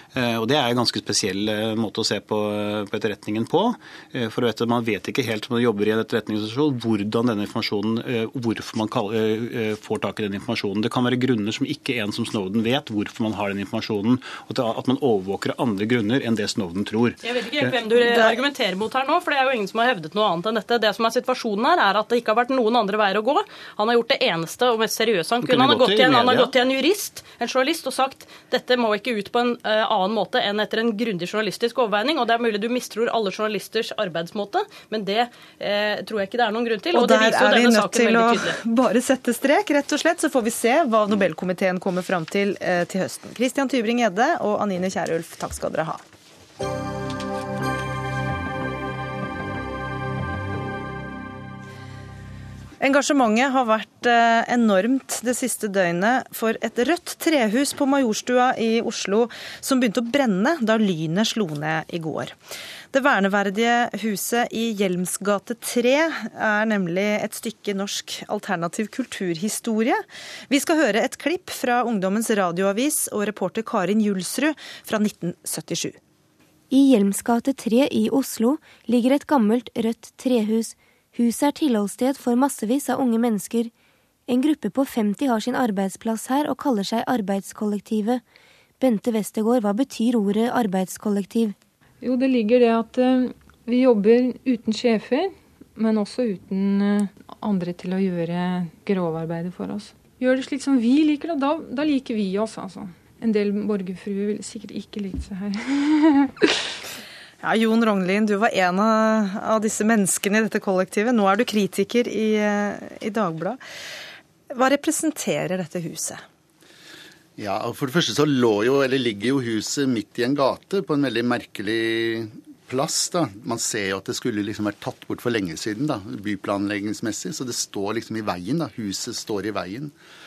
Uh, og Det er en ganske spesiell uh, måte å se på, på etterretningen på. for vet, Man vet ikke helt om man jobber i en etterretningsorganisasjon hvordan denne informasjonen, hvorfor man kaller, får tak i den informasjonen. Det kan være grunner som ikke en som Snowden vet hvorfor man har den informasjonen, og at man overvåker av andre grunner enn det Snowden tror. Jeg vet ikke hvem du argumenterer mot her nå, for det er jo ingen som har hevdet noe annet enn dette. Det som er situasjonen her, er at det ikke har vært noen andre veier å gå. Han har gjort det eneste og mest seriøse han kunne. Han har, gått til, en, han har gått til en jurist, en journalist, og sagt dette må ikke ut på en uh, annen måte enn etter en grundig journalistisk overveining. og Det er mulig du mistror alle journalisters arbeidsmåte, men det uh, tror jeg ikke det er noen grunn til. Og, og der er vi nødt til å bare sette strek, rett og slett. Så får vi se hva Nobelkomiteen kommer fram til uh, til høsten. Christian Tybring-Gjedde og Anine Kierulf, takk skal dere ha. Engasjementet har vært eh, enormt det siste døgnet for et rødt trehus på Majorstua i Oslo som begynte å brenne da lynet slo ned i går. Det verneverdige huset i Hjelmsgate 3 er nemlig et stykke norsk alternativ kulturhistorie. Vi skal høre et klipp fra Ungdommens radioavis og reporter Karin Julsrud fra 1977. I Hjelmsgate 3 i Oslo ligger et gammelt rødt trehus Huset er tilholdssted for massevis av unge mennesker. En gruppe på 50 har sin arbeidsplass her og kaller seg Arbeidskollektivet. Bente Westergård, hva betyr ordet arbeidskollektiv? Jo, det ligger det at uh, vi jobber uten sjefer, men også uten uh, andre til å gjøre grovarbeidet for oss. Gjør det slik som vi liker det, da, da liker vi oss, altså. En del borgerfruer ville sikkert ikke likt seg her. Ja, Jon Rognlien, du var en av disse menneskene i dette kollektivet. Nå er du kritiker i, i Dagbladet. Hva representerer dette huset? Ja, For det første så jo, ligger jo huset midt i en gate på en veldig merkelig plass. da. Man ser jo at det skulle liksom vært tatt bort for lenge siden, da, byplanleggingsmessig. Så det står liksom i veien. da. Huset står i veien.